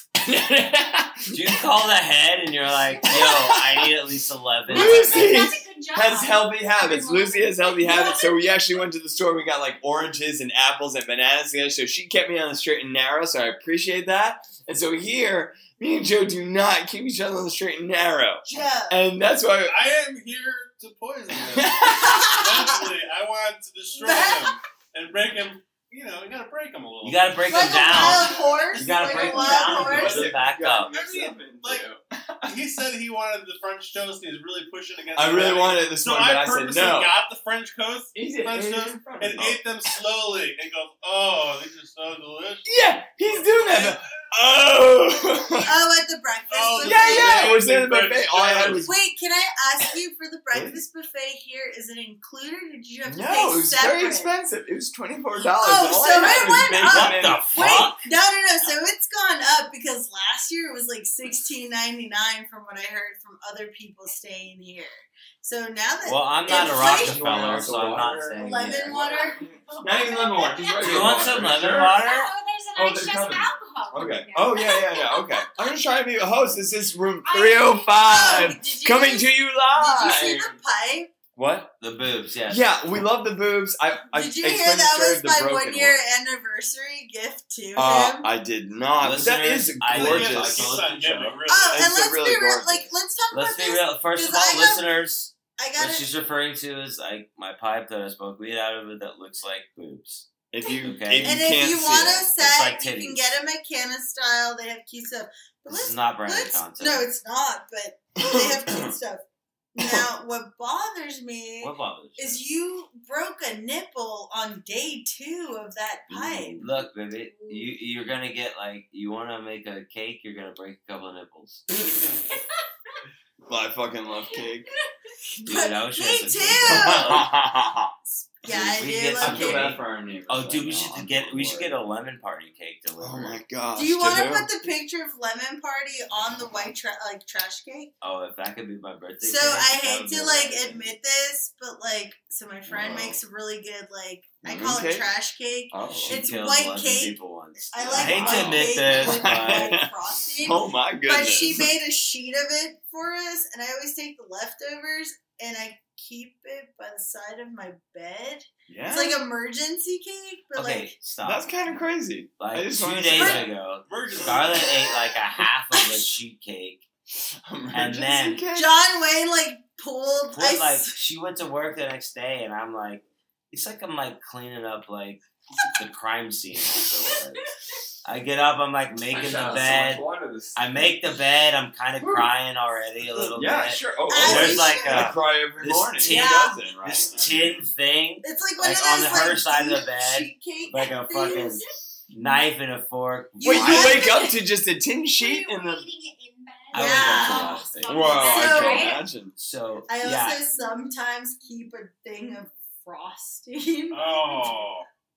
Do you call the head and you're like, yo, I need at least eleven. Lucy! That's a good job. has healthy habits. Everyone- Lucy has healthy habits. So we actually went to the store. We got like oranges and apples and bananas together. So she kept me on the straight and narrow. So I appreciate that. And so here, me and Joe do not keep each other on the straight and narrow. Joe. And that's why. I am here to poison them. Eventually, I want to destroy them and break them. You know, you gotta break them a little. You gotta break like them a down. wild horse. You gotta like break a them wild down and horse. put them back up. I mean, like he said he wanted the French toast, and he's really pushing against. I the really bag. wanted it this So morning, I but I said purposely no. got the French toast French Eat it. toast and Oh. ate them slowly, and go, "Oh, these are so delicious." Yeah, he's doing that. but- Oh. Oh, at the breakfast. Oh, buffet. yeah, yeah. We're Amazing sitting at the French buffet. All I had was Wait, can I ask you for the breakfast buffet here? Is it included, or did you have to pay no. It was separate? very expensive. It was twenty four dollars. Oh, all so I had it was went bacon up. and- What the Wait, fuck? no, no, no. So it's gone up because last year it was like sixteen ninety nine, from what I heard from other people staying here. So now that Well, I'm not a Inflation. Rockefeller, so I'm not saying. lemon it. water, Not even lemon water. Just Do regular you want water. some Sure. lemon water? Oh, Oh, there's an they're excess coming. alcohol. Okay. Yeah. Oh yeah, yeah, yeah. Okay. I'm just trying to be a host. This is room I- three hundred Oh, five did you uh, coming guys- to you Did you live. see the pipe? what? The boobs, yes. Yeah, we love the boobs. I, I Did you hear explained the that story was of the my broken one year one. anniversary gift to Uh, him? I did not. But that Listeners, is I- gorgeous. Yeah, Gorgeous. keeps on getting really- oh, it's and a let's really be real. gorgeous- Like, let's talk Let's about be this. real. First of Because I all, got- listeners, I got what it. she's referring to is like my pipe that I smoke weed out of it that looks like boobs. if you, Okay. if you can't And if you see want it. a set, like you can titties. get them at Canna Style. They have cute stuff. But This let's is not branded Let's- content. No, it's not, but they have cute stuff. Now, what bothers me What bothers you? is you broke a nipple on day two of that pipe. Look, baby, you you're gonna get like you want to make a cake. You're gonna break a couple of nipples. Well, I fucking love cake. Dude, I wish we had Me some too! cake. Yeah, I We do get I love feel Okay. bad cake. for our neighbors. Oh, right dude, we now. should I'm get we bored. should get a lemon party cake delivered. Oh my gosh. Do you want to who? put the picture of Lemon Party on the white tra- like trash cake? Oh, if that could be my birthday. So cake, I that hate would be to like amazing. admit this, but like, so my friend Whoa. makes a really good like I Lemon call it cake? trash cake. Oh. She it's killed white 11 cake. People once. I I like hate white to admit cake this, with but like frosting. Oh my goodness. But she made a sheet of it for us, and I always take the leftovers and I keep it by the side of my bed. Yeah. It's like emergency cake, but okay, like stop. That's kind of crazy. I like just two wanted to days say- ago, Emergency. Scarlett ate like a half of a sheet cake. Oh And Emergency then- cake. John Wayne like pulled. I But, s- like she went to work the next day, and I'm like, it's like I'm like cleaning up like the crime scene afterwards. I get up, I'm like making the bed. I make the bed. I'm kind of crying already a little yeah, bit. sure. Oh, As there's you like should. I uh, cry every this morning. tin- He does it, right? This I mean, tin thing, it's like one like, of on those the like her side of the deep bed, sheet cake like a fucking things. knife and a fork. You Wait, you have wake to- up to just a tin sheet Were you and the. eating it in bed? I wake up to Yeah. that thing. Something Whoa, I like So- that, can right? imagine. So I also yeah, sometimes keep a thing of frosting. Oh,